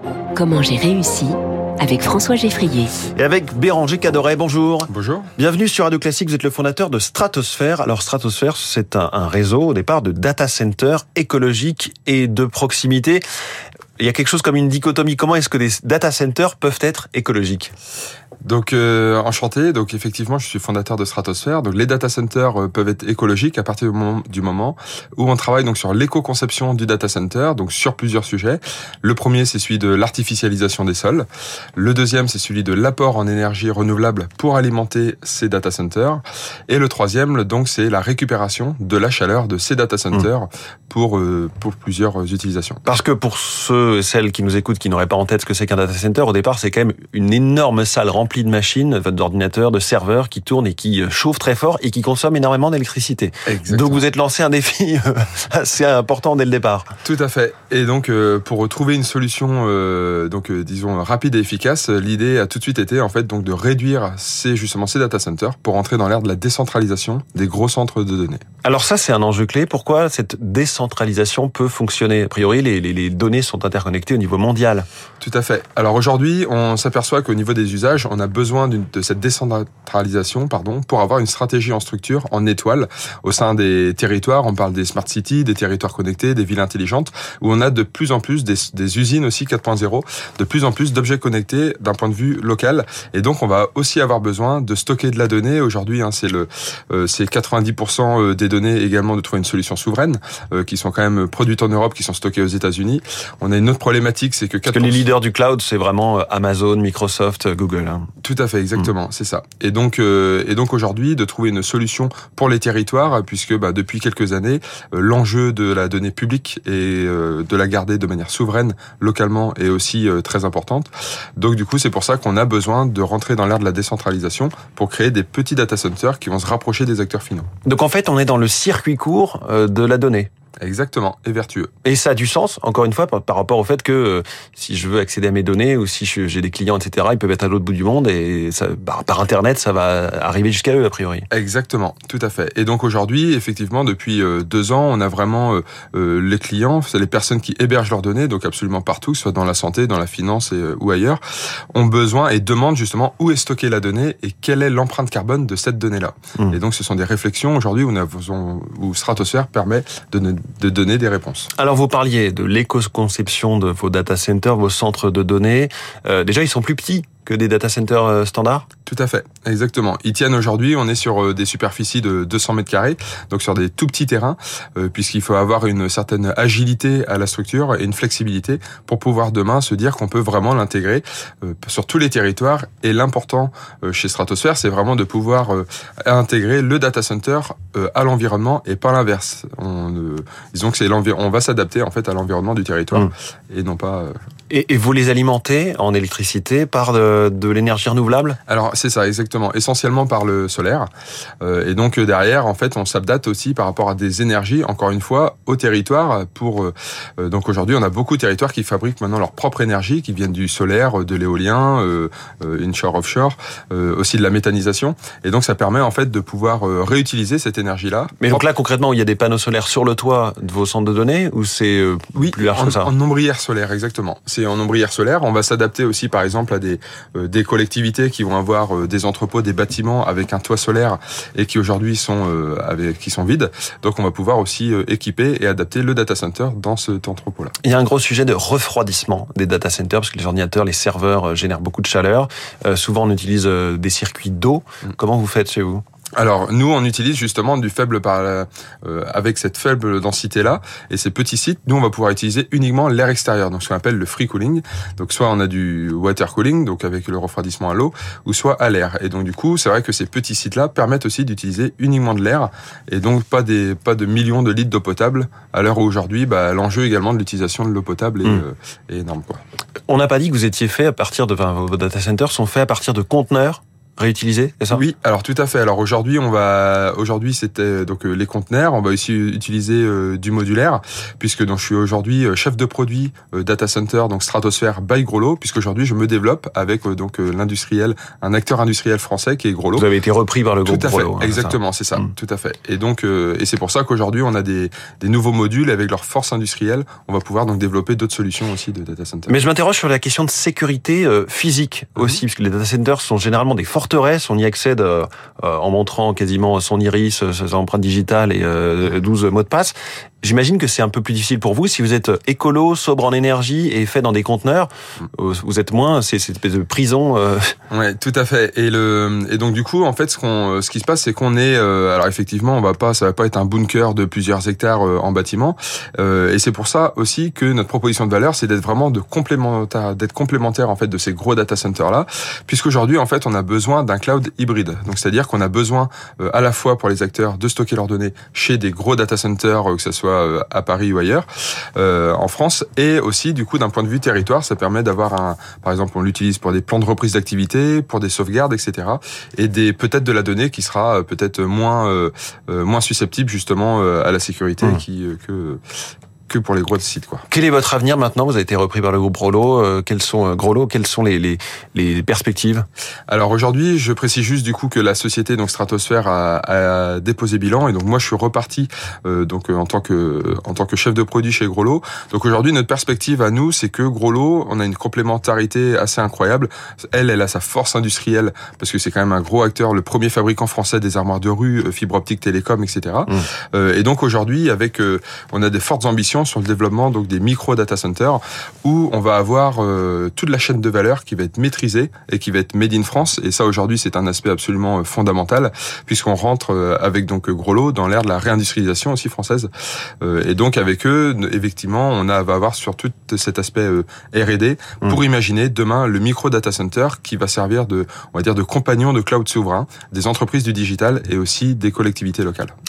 comment j'ai réussi avec François Geffrier. Et avec Béranger Cadoret, bonjour. Bonjour. Bienvenue sur Radio Classique, vous êtes le fondateur de Stratosphère. Alors Stratosphère, c'est un, un réseau au départ de data centers écologiques et de proximité. Il y a quelque chose comme une dichotomie. Comment est-ce que des data centers peuvent être écologiques? Donc euh, enchanté. Donc effectivement, je suis fondateur de Stratosphère. Donc les data centers euh, peuvent être écologiques à partir du moment, du moment où on travaille donc sur l'éco-conception du data center, donc sur plusieurs sujets. Le premier, c'est celui de l'artificialisation des sols. Le deuxième, c'est celui de l'apport en énergie renouvelable pour alimenter ces data centers. Et le troisième, donc, c'est la récupération de la chaleur de ces data centers mmh. pour euh, pour plusieurs utilisations. Parce que pour ceux et celles qui nous écoutent, qui n'auraient pas en tête ce que c'est qu'un data center, au départ, c'est quand même une énorme salle remplie de machines, d'ordinateurs, de serveurs qui tournent et qui euh, chauffent très fort et qui consomment énormément d'électricité. Donc vous êtes lancé un défi euh, assez important dès le départ. Tout à fait. Et donc euh, pour trouver une solution, donc disons rapide et efficace, l'idée a tout de suite été en fait donc de réduire ces justement ces data centers pour entrer dans l'ère de la décentralisation des gros centres de données. Alors ça c'est un enjeu clé. Pourquoi cette décentralisation peut fonctionner? A priori les, les, les données sont interconnectées au niveau mondial. Tout à fait. Alors aujourd'hui on s'aperçoit qu'au niveau des usages on a besoin de cette décentralisation pardon, pour avoir une stratégie en structure, en étoile, au sein des territoires. On parle des smart cities, des territoires connectés, des villes intelligentes, où on a de plus en plus des, des usines aussi 4.0, de plus en plus d'objets connectés d'un point de vue local. Et donc, on va aussi avoir besoin de stocker de la donnée. Aujourd'hui, hein, c'est le, euh, c'est 90% euh, des données également de trouver une solution souveraine, euh, qui sont quand même produites en Europe, qui sont stockées aux États-Unis. On a une autre problématique, c'est que 4%... Parce que les leaders du cloud, c'est vraiment Amazon, Microsoft, Google. Hein. Tout à fait, exactement, mm. c'est ça. Et donc, euh, et donc aujourd'hui, de trouver une solution pour les territoires, puisque bah, depuis quelques années, euh, l'enjeu de la donnée publique et euh, de la garder de manière souveraine localement est aussi très importante. Donc du coup, c'est pour ça qu'on a besoin de rentrer dans l'ère de la décentralisation pour créer des petits data centers qui vont se rapprocher des acteurs finaux. Donc en fait, on est dans le circuit court de la donnée. Exactement, et vertueux. Et ça a du sens, encore une fois, par, rapport au fait que euh, si je veux accéder à mes données ou si j'ai des clients, etc., ils peuvent être à l'autre bout du monde et ça, par, par, Internet, ça va arriver jusqu'à eux, a priori. Exactement, tout à fait. Et donc aujourd'hui, effectivement, depuis euh, deux ans, on a vraiment euh, les clients, c'est les personnes qui hébergent leurs données, donc absolument partout, soit dans la santé, dans la finance et, ou ailleurs, ont besoin et demandent justement où est stockée la donnée et quelle est l'empreinte carbone de cette donnée-là. Mmh. Et donc ce sont des réflexions aujourd'hui où, où Stratosphère permet de de donner des réponses. Alors vous parliez de l'éco-conception de vos data centers, vos centres de données. Euh, déjà, ils sont plus petits que des data centers euh, standards? Tout à fait, exactement. Ils tiennent aujourd'hui, on est sur euh, des superficies de 200 mètres carrés, donc sur des tout petits terrains, euh, puisqu'il faut avoir une certaine agilité à la structure et une flexibilité pour pouvoir demain se dire qu'on peut vraiment l'intégrer sur tous les territoires. Et l'important chez Stratosphère, c'est vraiment de pouvoir intégrer le data center à l'environnement et pas l'inverse. On, disons que c'est on va s'adapter en fait à l'environnement du territoire mmh. et non pas. Et, et, vous les alimentez en électricité par de de, l'énergie renouvelable? Alors c'est ça exactement, essentiellement par le solaire. Euh, et donc euh, derrière, en fait, on s'adapte aussi par rapport à des énergies, encore une fois, au territoire. Pour euh, donc aujourd'hui, on a beaucoup de territoires qui fabriquent maintenant leur propre énergie, qui viennent du solaire, de l'éolien, euh, inshore, offshore, aussi de la méthanisation. Et donc ça permet en fait de pouvoir réutiliser cette énergie-là. Mais donc là concrètement, il y a des panneaux solaires sur le toit de vos centres de données ou c'est oui, plus large que ça? En ombrière solaire, exactement. C'est en ombrière solaire. On va s'adapter aussi, par exemple, à des des collectivités qui vont avoir euh, des entrepôts, des bâtiments avec un toit solaire et qui aujourd'hui sont euh, avec, qui sont vides. Donc on va pouvoir aussi équiper et adapter le data center dans cet entrepôt-là. Il y a un gros sujet de refroidissement des data centers parce que les ordinateurs, les serveurs génèrent beaucoup de chaleur. souvent on utilise des circuits d'eau. Mm. Comment vous faites chez vous? Alors nous, on utilise justement du faible par euh, avec cette faible densité là et ces petits sites. Nous, on va pouvoir utiliser uniquement l'air extérieur, donc ce qu'on appelle le free cooling. Donc soit on a du water cooling, donc avec le refroidissement à l'eau, ou soit à l'air. Et donc du coup, c'est vrai que ces petits sites là permettent aussi d'utiliser uniquement de l'air et donc pas des pas de millions de litres d'eau potable. À l'heure où aujourd'hui, bah, l'enjeu également de l'utilisation de l'eau potable est, hmm. euh, est, énorme. Quoi. On n'a pas dit que vous étiez fait à partir de enfin, vos data centers sont faits à partir de conteneurs réutilisés, c'est ça? Oui, alors tout à fait. Alors aujourd'hui, on va aujourd'hui c'était donc les conteneurs. On va aussi utiliser du modulaire puisque donc je suis aujourd'hui chef de produit data center donc Stratosphere by Grolo puisque aujourd'hui je me développe avec donc l'industriel, un acteur industriel français qui est Grolo. Vous avez été repris par le groupe Tout à fait. Hein, Exactement, c'est ça. Mm. Tout à fait. Et donc et c'est pour ça qu'aujourd'hui on a des, des nouveaux modules avec leur force industrielle. On va pouvoir donc développer d'autres solutions aussi de data center. Mais je m'interroge sur la question de sécurité euh, physique mhm. aussi, parce que les data centers sont généralement des On y accède euh, euh, en montrant quasiment son iris, ses empreintes digitales et 12 mots de passe. J'imagine que c'est un peu plus difficile pour vous si vous êtes écolo, sobre en énergie et fait dans des conteneurs. Mm. Vous êtes moins, c'est cette espèce de prison. Euh... Ouais, tout à fait. Et le et donc du coup, en fait, ce qu'on, ce qui se passe, c'est qu'on est, alors effectivement, on va pas, ça va pas être un bunker de plusieurs hectares en bâtiment. et c'est pour ça aussi que notre proposition de valeur, c'est d'être vraiment de complémentaire, d'être complémentaire en fait de ces gros data centers là, puisqu'aujourd'hui en fait on a besoin d'un cloud hybride. Donc c'est-à-dire qu'on a besoin euh, à la fois pour les acteurs de stocker leurs données chez des gros data centers, euh, que ce soit euh, à Paris ou ailleurs, en France, et aussi du coup d'un point de vue territoire, ça permet d'avoir un, par exemple on l'utilise pour des plans de reprise d'activité, pour des sauvegardes, etc. Et des peut-être de la donnée qui sera peut-être moins moins susceptible justement à la sécurité mmh. qui que que pour les gros sites. Quoi. Quel est votre avenir maintenant? Vous avez été repris par le groupe Grolo. Euh, quels sont euh, Quelles sont les, les, les perspectives? Alors aujourd'hui, je précise juste du coup que la société donc Stratosphère a, a déposé bilan et donc moi je suis reparti euh, donc en tant que en tant que chef de produit chez Grolo. Donc aujourd'hui notre perspective à nous c'est que Grolo, on a une complémentarité assez incroyable. Elle, elle a sa force industrielle parce que c'est quand même un gros acteur, le premier fabricant français des armoires de rue, euh, fibre optique, télécom, etc. Mmh. et donc aujourd'hui avec on a des fortes ambitions sur le développement donc des micro data centers où on va avoir euh, toute la chaîne de valeur qui va être maîtrisée et qui va être made in France. Et ça aujourd'hui c'est un aspect absolument euh, fondamental puisqu'on rentre euh, avec donc Groslo dans l'ère de la réindustrialisation aussi française. et donc avec eux effectivement on a, va avoir sur tout cet aspect R&D pour mmh. imaginer demain le micro data center qui va servir de on va dire de compagnon de cloud souverain des entreprises du digital et aussi des collectivités locales.